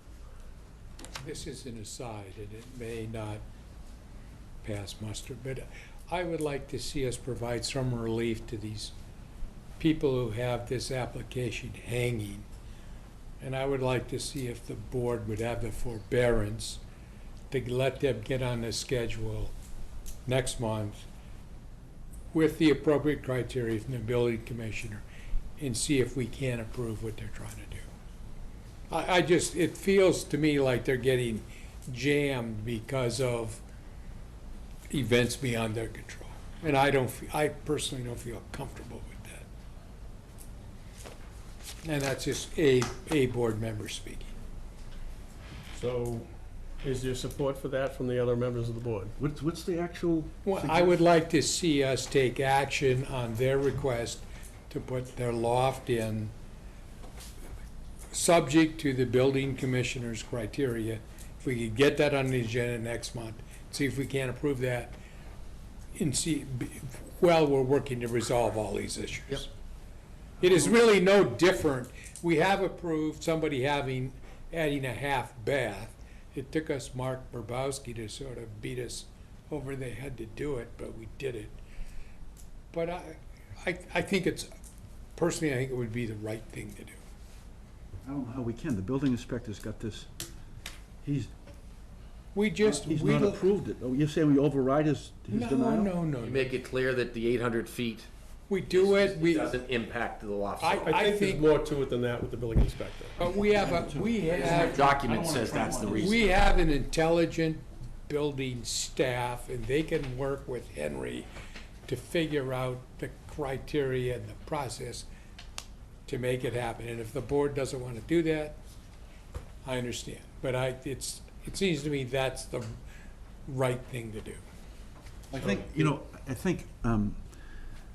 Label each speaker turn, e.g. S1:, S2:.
S1: This is an aside, and it may not pass muster, but I would like to see us provide some relief to these people who have this application hanging. And I would like to see if the board would have the forbearance to let them get on the schedule next month with the appropriate criteria from the building commissioner and see if we can approve what they're trying to do. I, I just, it feels to me like they're getting jammed because of events beyond their control. And I don't, fe- I personally don't feel comfortable with that. And that's just a, a board member speaking.
S2: So, is there support for that from the other members of the board?
S3: What's, what's the actual?
S1: Well, I would like to see us take action on their request to put their loft in, subject to the building commissioner's criteria. If we could get that on the agenda next month, see if we can approve that, and see, well, we're working to resolve all these issues.
S4: Yep.
S1: It is really no different. We have approved somebody having, adding a half bath. It took us Mark Burbowski to sort of beat us over the head to do it, but we did it. But I, I, I think it's, personally, I think it would be the right thing to do.
S3: I don't know how we can. The building inspector's got this, he's,
S1: We just,
S3: he's
S1: we,
S3: not
S1: no,
S3: approved it. Oh, you're saying we override his, his
S1: no,
S3: denial?
S1: no,
S4: You
S1: no.
S4: make it clear that the eight hundred feet
S1: We do it, we,
S4: doesn't impact the loft.
S1: I-
S2: I think there's
S1: think-
S2: more to it than that with the building inspector.
S1: but we have a, we
S4: Our
S1: have,
S4: document says that's the
S1: we
S4: reason.
S1: have an intelligent building staff, and they can work with Henry to figure out the criteria and the process to make it happen. And if the board doesn't want to do that, I understand. But I, it's, it seems to me that's the right thing to do.
S3: I think, you know, I think, um,